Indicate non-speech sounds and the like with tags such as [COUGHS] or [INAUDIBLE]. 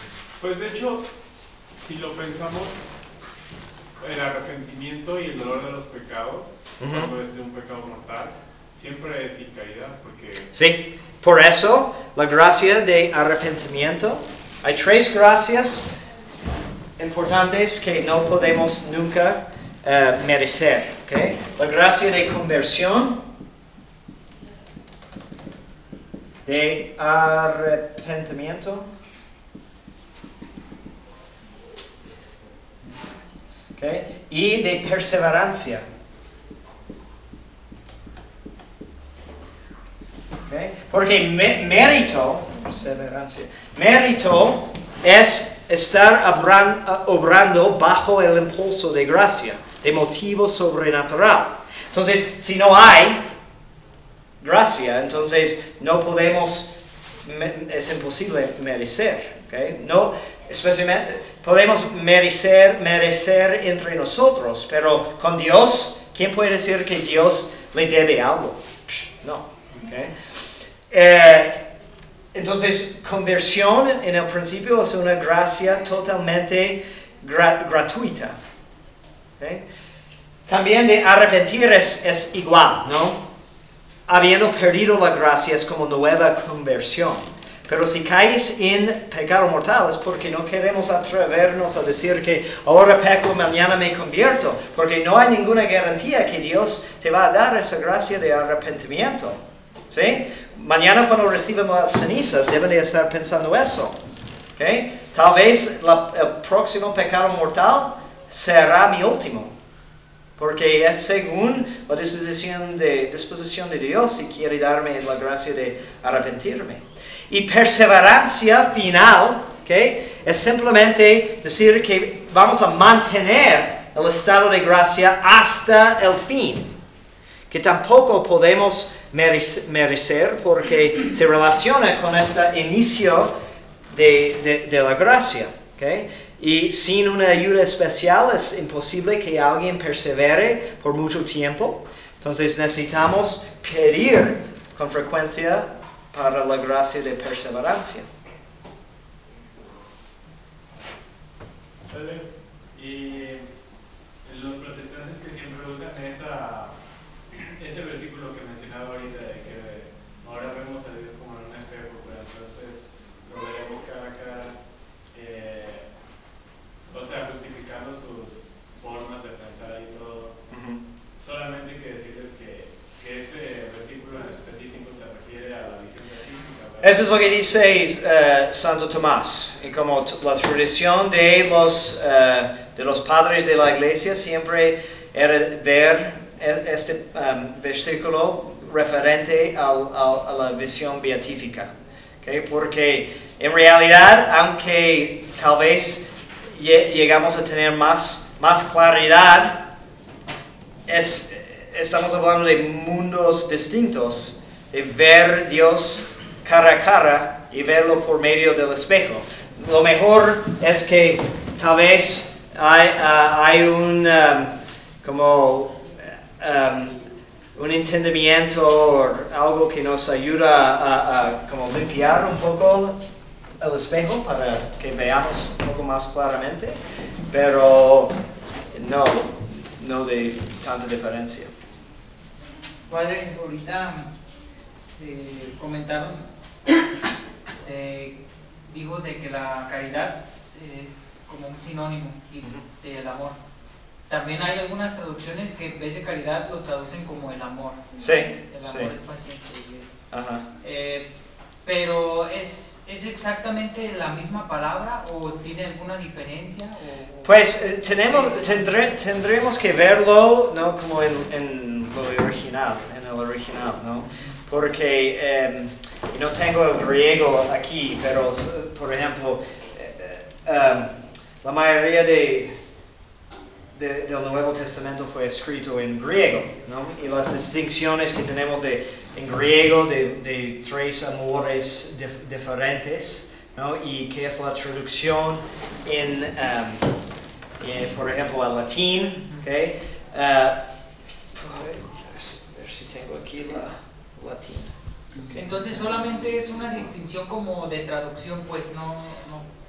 Pues de hecho, si lo pensamos, el arrepentimiento y el dolor de los pecados, Ujú. cuando es de un pecado mortal, siempre es sin caridad, porque Sí, por eso la gracia de arrepentimiento, hay tres gracias importantes que no podemos nunca eh, merecer. ¿ok? La gracia de conversión, de arrepentimiento, y de perseverancia. Porque mé- mérito, perseverancia, mérito es estar obran- obrando bajo el impulso de gracia, de motivo sobrenatural. Entonces, si no hay gracia, entonces no podemos, es imposible merecer. No, especialmente, podemos merecer, merecer entre nosotros, pero con Dios, ¿quién puede decir que Dios le debe algo? No. ¿ok? Eh, entonces, conversión en el principio es una gracia totalmente gra- gratuita. ¿ok? También de arrepentir es, es igual, ¿no? Habiendo perdido la gracia es como nueva conversión. Pero si caes en pecado mortal es porque no queremos atrevernos a decir que ahora peco, mañana me convierto, porque no hay ninguna garantía que Dios te va a dar esa gracia de arrepentimiento. ¿Sí? Mañana cuando reciben las cenizas deben de estar pensando eso. ¿ok? Tal vez el próximo pecado mortal será mi último. Porque es según la disposición de, disposición de Dios si quiere darme la gracia de arrepentirme. Y perseverancia final, ¿ok? Es simplemente decir que vamos a mantener el estado de gracia hasta el fin que tampoco podemos merec- merecer porque se relaciona con este inicio de, de- la gracia. ¿ok? Y sin una ayuda especial es imposible que alguien persevere por mucho tiempo. Entonces necesitamos pedir con frecuencia para la gracia de perseverancia los protestantes que siempre usan esa, ese versículo que mencionaba ahorita de que ahora vemos a Dios como en un espejo, pero entonces lo veremos cara a cara, eh, o sea, justificando sus formas de pensar y todo. Solamente hay que decirles que, que ese versículo en específico se refiere a la visión beatífica. ¿verdad? Eso es lo que dice eh, Santo Tomás. Y como la tradición de los, eh, de los padres de la iglesia siempre era ver e- este um, versículo referente al- al- a la visión beatífica. ¿ok? Porque en realidad, aunque tal vez lle- llegamos a tener más, más claridad, es, estamos hablando de mundos distintos, de ver Dios cara a cara y verlo por medio del espejo. Lo mejor es que tal vez hay, ah, hay un um, como um, un entendimiento o algo que nos ayuda a, a como limpiar un poco el espejo para que veamos un poco más claramente, pero no, no de tanta diferencia. Padre, ahorita eh, comentaron, [COUGHS] eh, dijo de que la caridad es como un sinónimo del amor. También hay algunas traducciones que en vez de caridad lo traducen como el amor. Sí, El amor sí. es paciente. Ajá. Eh, pero ¿es, ¿es exactamente la misma palabra o tiene alguna diferencia? O, o- Pues eh, tenemos, tendré- tendremos que verlo ¿no? como en, en lo original, en el original, ¿no? Porque eh, no tengo el griego aquí, pero por ejemplo, eh, eh, um, la mayoría de, de- del Nuevo Testamento fue escrito en griego, ¿no? Y las distinciones que tenemos de, en griego de, de tres amores dif- diferentes, ¿no? Y qué es la traducción en, um, eh, por ejemplo, al latín, ¿ok? Ah, a ver si tengo aquí la latín. ¿ok? Entonces solamente es una distinción como de traducción, pues no... no